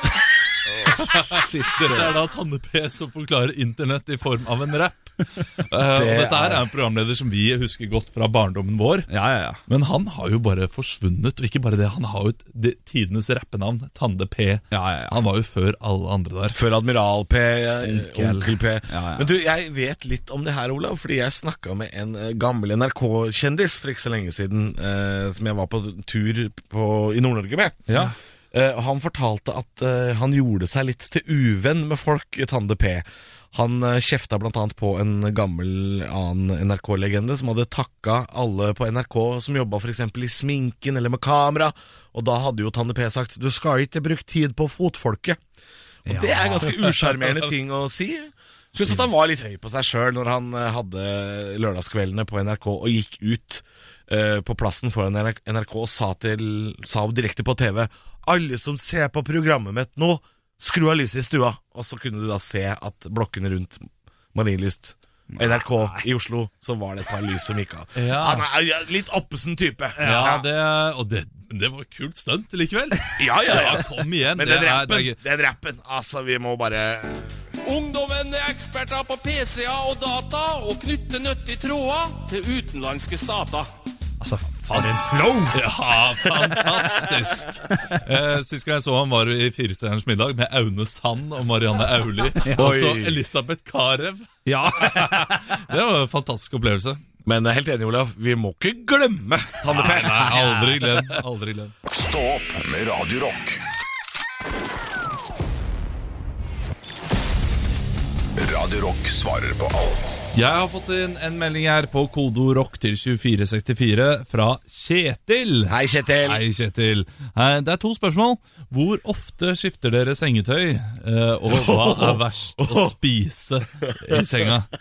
Det er da Tanne P som forklarer internett i form av en rapp. Eh, og Det dette her er en programleder som vi husker godt fra barndommen vår. Ja, ja, ja. Men han har jo bare forsvunnet, og ikke bare det, han har jo et- det, tidenes rappenavn, Tande P. Ja, ja, ja. Han var jo før alle andre der. Før Admiral P, eh, Onkel. Onkel P. Ja, ja. Men du, jeg vet litt om det her, Olav, fordi jeg snakka med en eh, gammel NRK-kjendis for ikke så lenge siden, eh, som jeg var på tur på, i Nord-Norge med. Ja. Eh, og han fortalte at eh, han gjorde seg litt til uvenn med folk, eh, Tande P. Han eh, kjefta bl.a. på en gammel annen NRK-legende som hadde takka alle på NRK som jobba f.eks. i sminken eller med kamera, og da hadde jo Tande P sagt 'du skal ikke bruke tid på fotfolket'. Og Det er ganske usjarmerende ting å si. Syns at han var litt høy på seg sjøl når han eh, hadde lørdagskveldene på NRK og gikk ut eh, på plassen foran NRK og sa, til, sa direkte på TV Alle som ser på programmet mitt nå, skru av lyset i stua. Og så kunne du da se at blokkene rundt Marienlyst NRK i Oslo, så var det et par lys som gikk av. Ja. Han er ja, litt oppesen type. Ja, det, og det, det var et kult stunt likevel. ja, ja, ja. Ja, kom igjen. Men det den er- det er rappen, gøy. den rappen Altså, vi må bare Ungdommen er eksperter på PC-er og data og knytter nyttige tråder til utenlandske stater. Altså, faen, en flow! Ja, fantastisk! Eh, sist gang jeg så han var i Firestjerners middag med Aune Sand og Marianne Auli. Og så Oi. Elisabeth Carew. Ja. Det var en fantastisk opplevelse. Men jeg er helt enig, Olav. Vi må ikke glemme Tanne P. Nei, aldri glem. Aldri glem. Stå opp med Radio Rock. Radio Rock svarer på alt. Jeg har fått inn en melding her på kodo rock til 2464 fra Kjetil. Hei, Kjetil. Hei, Kjetil. Eh, Det er to spørsmål. Hvor ofte skifter dere sengetøy? Eh, Og hva er verst å spise i senga?